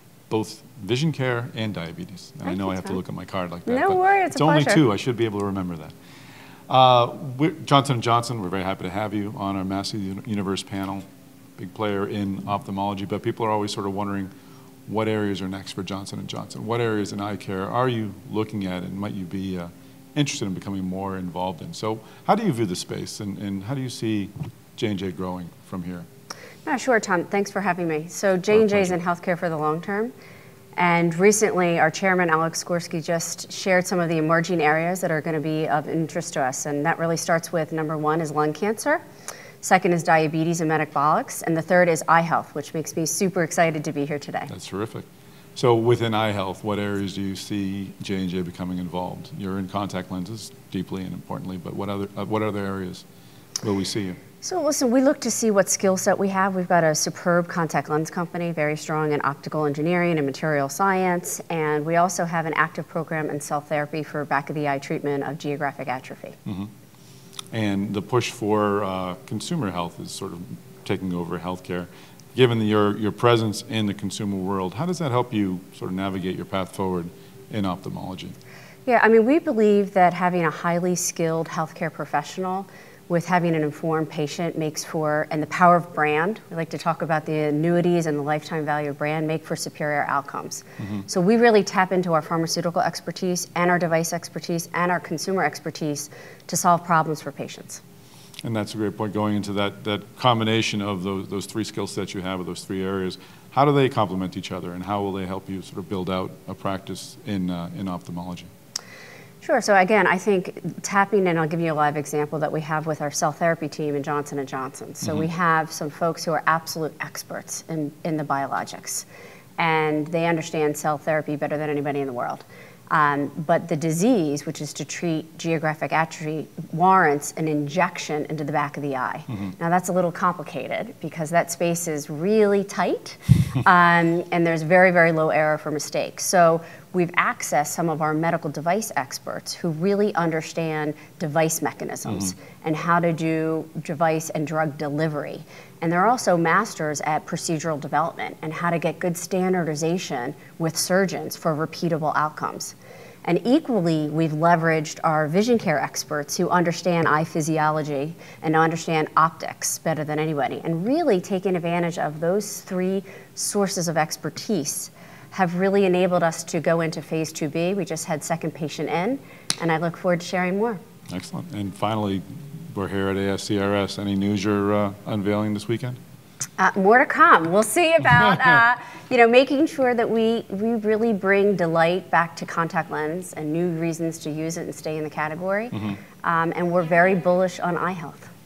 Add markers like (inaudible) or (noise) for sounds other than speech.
both vision care and diabetes. And I know I have to look at my card like that. No worries, it's It's a only pleasure. two. I should be able to remember that. Uh, Johnson & Johnson, we're very happy to have you on our Massive Universe panel. Big player in ophthalmology, but people are always sort of wondering what areas are next for Johnson & Johnson? What areas in eye care are you looking at and might you be uh, interested in becoming more involved in? So how do you view the space and, and how do you see J&J growing from here? Yeah, sure, Tom. Thanks for having me. So J&J is in healthcare for the long term. And recently, our chairman, Alex Gorsky, just shared some of the emerging areas that are going to be of interest to us. And that really starts with number one is lung cancer. Second is diabetes and metabolics. And the third is eye health, which makes me super excited to be here today. That's terrific. So within eye health, what areas do you see J&J becoming involved? You're in contact lenses deeply and importantly, but what other, uh, what other areas will we see you? So listen, we look to see what skill set we have. We've got a superb contact lens company, very strong in optical engineering and material science, and we also have an active program in cell therapy for back of the eye treatment of geographic atrophy. And the push for uh, consumer health is sort of taking over healthcare. Given your, your presence in the consumer world, how does that help you sort of navigate your path forward in ophthalmology? Yeah, I mean, we believe that having a highly skilled healthcare professional with having an informed patient makes for, and the power of brand, we like to talk about the annuities and the lifetime value of brand, make for superior outcomes. So we really tap into our pharmaceutical expertise and our device expertise and our consumer expertise to solve problems for patients. And that's a great point, going into that, that combination of those, those three skill sets you have, or those three areas. How do they complement each other, and how will they help you sort of build out a practice in, uh, in ophthalmology? Sure. So again, I think tapping in, I'll give you a live example that we have with our cell therapy team in Johnson & Johnson. So we have some folks who are absolute experts in, in the biologics, and they understand cell therapy better than anybody in the world. Um, but the disease, which is to treat geographic atrophy, warrants an injection into the back of the eye. Now that's a little complicated because that space is really tight, (laughs) um, and there's very, very low error for mistakes. So we've accessed some of our medical device experts who really understand device mechanisms mm-hmm. and how to do device and drug delivery. And they're also masters at procedural development and how to get good standardization with surgeons for repeatable outcomes. And equally, we've leveraged our vision care experts who understand eye physiology and understand optics better than anybody, and really taken advantage of those three sources of expertise have really enabled us to go into phase 2B. We just had second patient in, and I look forward to sharing more. Excellent. And finally, we're here at ASCRS. Any news you're uh, unveiling this weekend? Uh, more to come. We'll see about (laughs) uh, you know making sure that we we really bring delight back to contact lens and new reasons to use it and stay in the category. Um, and we're very bullish on eye health.